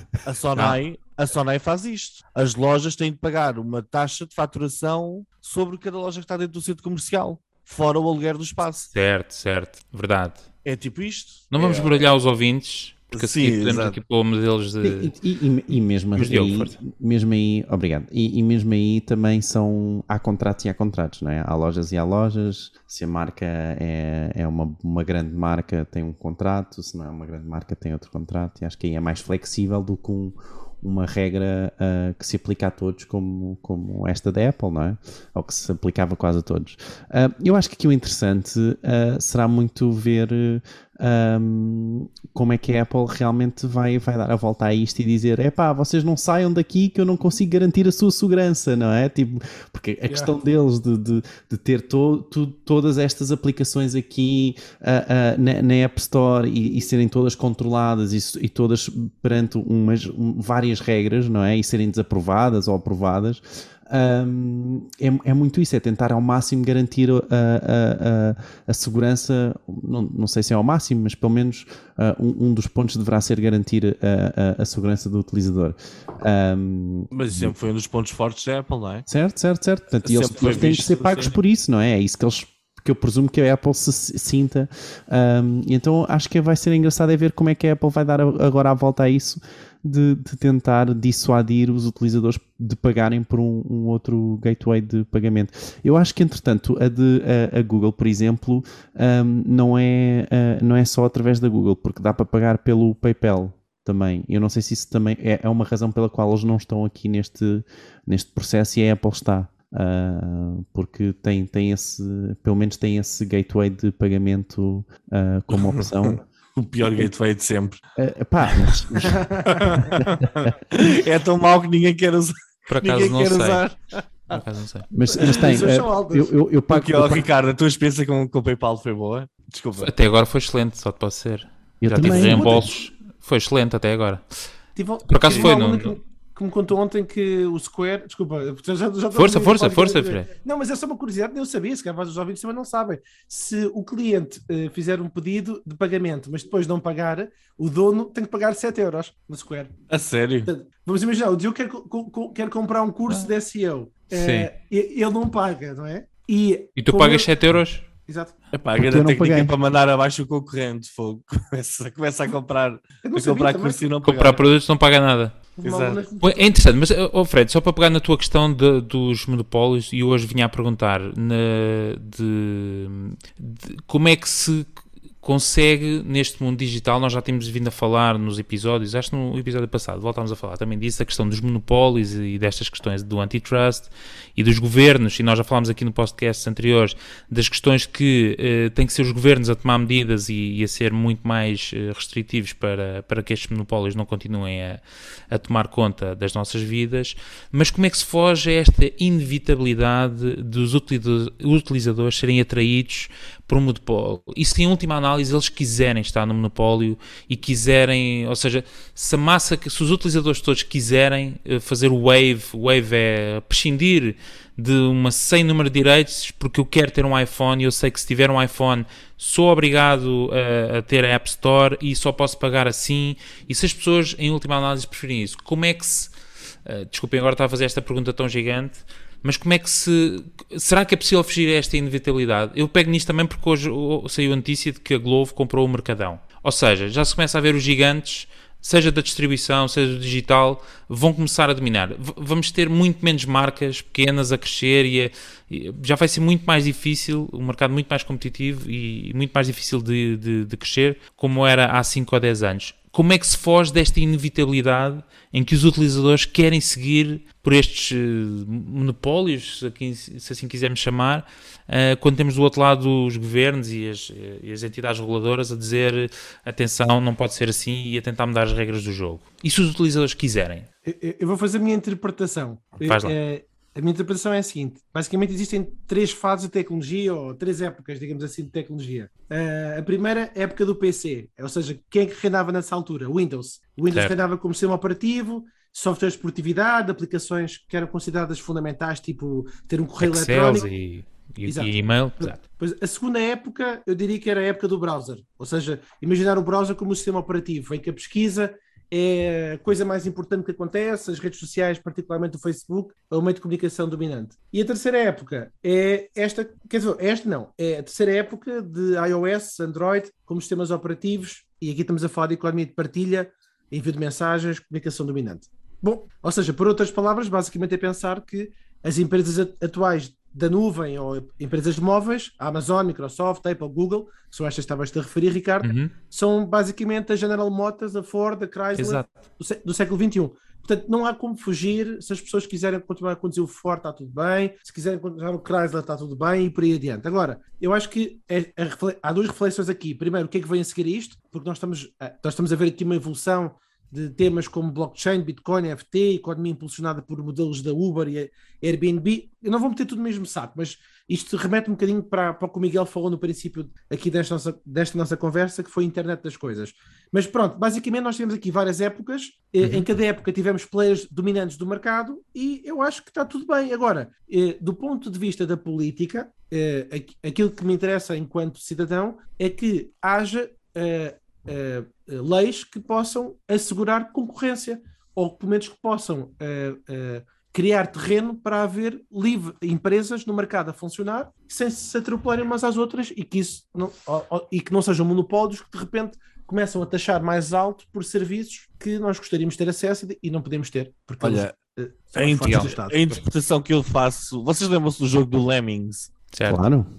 A Sonai, A Sony faz isto. As lojas têm de pagar uma taxa de faturação sobre cada loja que está dentro do centro comercial, fora o aluguer do espaço. Certo, certo, verdade. É tipo isto. Não vamos é... baralhar os ouvintes, porque Sim, assim podemos aqui pôr modelos de. E, e- e- e mesmo Mas, Diogo, aí, força. mesmo aí, obrigado. E, e mesmo aí também são há contratos e há contratos, não é? Há lojas e há lojas. Se a marca é, é uma, uma grande marca, tem um contrato. Se não é uma grande marca, tem outro contrato. E acho que aí é mais flexível do que um- uma regra ah, que se aplica a todos, como, como esta da Apple, não é? Ou que se aplicava quase a todos. Ah, eu acho que aqui o interessante ah, será muito ver um, como é que a Apple realmente vai, vai dar a volta a isto e dizer: é pá, vocês não saiam daqui que eu não consigo garantir a sua segurança, não é? Tipo, porque a questão deles de, de, de ter to, tu- todas estas aplicações aqui ah, ah, na, na App Store e, e serem todas controladas e, e todas perante umas um- várias regras, não é? E serem desaprovadas ou aprovadas. Um, é, é muito isso, é tentar ao máximo garantir a, a, a, a segurança, não, não sei se é ao máximo, mas pelo menos uh, um, um dos pontos deverá ser garantir a, segurança do utilizador. Um, Mas sempre foi um dos pontos fortes da Apple, não é? certo, certo, certo. Portanto, e eles, eles têm visto, ser pagos sim. por isso, não é? É isso que eles que eu presumo que a Apple se sinta. Um, então acho que vai ser engraçado é ver como é que a Apple vai dar agora a volta a isso de, de tentar dissuadir os utilizadores de pagarem por um, um outro gateway de pagamento. Eu acho que, entretanto, a de a, a Google, por exemplo, um, não, é, uh, não é só através da Google, porque dá para pagar pelo PayPal também. Eu não sei se isso também é, é uma razão pela qual eles não estão aqui neste, neste processo e a Apple está. Uh, porque tem, tem esse, pelo menos tem esse gateway de pagamento uh, como opção. O pior gateway de sempre. Uh, pá, mas- é tão mau que ninguém quer usar. Por acaso Ninguém não quer sei. usar. Por acaso não sei. mas, mas tem. Eu, eu, eu pago, Porque, pago- Ricardo, a tua experiência com, com o PayPal foi boa? Desculpa. Até agora foi excelente, só te posso ser. eu Já também. tive reembolsos. Foi excelente até agora. Tive- Por acaso foi, não- que, me contou ontem que o Square. Desculpa, já, já, Força, força, força, Fred. Não, mas é só uma curiosidade, nem eu sabia, se calhar os ouvintes também não sabem. Se o cliente eh, fizer um pedido de pagamento, mas depois não pagar, o dono tem que pagar 7 euros no Square. A sério? Vamos imaginar, o Diogo quer, co- co- quer comprar um curso de SEO. Eh, e- ele não paga, não é? E, E tu pagas eu- 7 euros? Exato. Epá, a grande técnica paguei. é para mandar abaixo o concorrente. Fogo. Começa, começa a comprar, a comprar também. curso e não Comprar pagar. produtos não paga nada. Exato. É interessante, mas, oh Fred, só para pegar na tua questão de- dos monopólios, e hoje vinha a perguntar na- de, de como é que se consegue neste mundo digital, nós já temos vindo a falar nos episódios, acho que no episódio passado voltámos a falar também disso, a questão dos monopólios e destas questões do antitrust e dos governos, e nós já falámos aqui no podcast anteriores das questões que eh, têm que ser os governos a tomar medidas e, e a ser muito mais eh, restritivos para, para que estes monopólios não continuem a, a tomar conta das nossas vidas, mas como é que se foge a esta inevitabilidade dos utiliza- utilizadores serem atraídos por um monopólio? E se em última análise eles quiserem estar no monopólio e quiserem, ou seja, se a massa, se os utilizadores todos quiserem eh, fazer o wave, o wave é prescindir de uma sem número de direitos porque eu quero ter um iPhone e eu sei que se tiver um iPhone sou obrigado a, a ter a App Store e só posso pagar assim e se as pessoas em última análise preferem isso, como é que se Uh, desculpem agora estar a fazer esta pergunta tão gigante, mas como é que se. Será que é possível fugir a esta inevitabilidade? Eu pego nisto também porque hoje saiu a notícia de que a Globo comprou o Mercadão. Ou seja, já se começa a ver os gigantes, seja da distribuição, seja do digital, vão começar a dominar. V- vamos ter muito menos marcas pequenas a crescer e, a- e já vai ser muito mais difícil, um mercado muito mais competitivo e, e muito mais difícil de, de- de crescer, como era há 5 ou 10 anos. Como é que se foge desta inevitabilidade em que os utilizadores querem seguir por estes eh, monopólios, se assim quisermos chamar, eh, quando temos do outro lado os governos e as, eh, e as entidades reguladoras a dizer atenção, não pode ser assim e a tentar mudar as regras do jogo. E se os utilizadores quiserem? Eu- vou fazer a minha interpretação. Faz lá. Eh, A minha interpretação é a seguinte: basicamente existem três fases de tecnologia, ou três épocas, digamos assim, de tecnologia. Eh, a primeira é época do PC, ou seja, quem é que reinava nessa altura? Windows. O Windows Certo. reinava como sistema operativo, softwares de produtividade, aplicações que eram consideradas fundamentais, tipo ter um correio Excel eletrónico. e, e, Exato. e e-mail. Exato. Pois, a segunda época, eu diria que era a época do browser, ou seja, imaginar o browser como um sistema operativo, em que a pesquisa é a coisa mais importante que acontece, as redes sociais, particularmente o Facebook, é o meio de comunicação dominante. E a terceira época é esta, quer dizer, esta não, é a terceira época de iOS, Android, como sistemas operativos, e aqui estamos a falar de economia de partilha, envio de mensagens, comunicação dominante. Bom, ou seja, por outras palavras, basicamente é pensar que as empresas atuais da nuvem ou empresas móveis, a Amazon, Microsoft, Apple, Google, que são estas que estavas a referir, Ricardo, Uhum. são basicamente a General Motors, a Ford, a Chrysler do, do século XXI. Portanto, não há como fugir. Se as pessoas quiserem continuar a conduzir o Ford, está tudo bem. Se quiserem continuar o Chrysler, está tudo bem e por aí adiante. Agora, eu acho que é- refle- há duas reflexões aqui. Primeiro, o que é que vem a seguir a isto? Porque nós estamos, nós estamos a ver aqui uma evolução de temas como blockchain, Bitcoin, NFT, economia impulsionada por modelos da Uber e Airbnb. Eu não vou meter tudo no mesmo saco, mas isto remete um bocadinho para, para o que o Miguel falou no princípio aqui desta nossa, desta nossa conversa, que foi a internet das coisas. Mas pronto, basicamente nós temos aqui várias épocas, eh, em cada época tivemos players dominantes do mercado e eu acho que está tudo bem. Agora, eh, do ponto de vista da política, eh, aqu- aquilo que me interessa enquanto cidadão é que haja eh, leis que possam assegurar concorrência ou pelo menos que possam eh, eh, criar terreno para haver livre empresas no mercado a funcionar sem se atropelarem umas às outras e que isso não, ó- ó- e que não sejam monopólios que de repente começam a taxar mais alto por serviços que nós gostaríamos de ter acesso e não podemos ter porque Olha, eles, eh, são A, as inter- fontes do Estado. a interpretação que eu faço. Vocês lembram-se do jogo do Lemmings? Certo. Claro.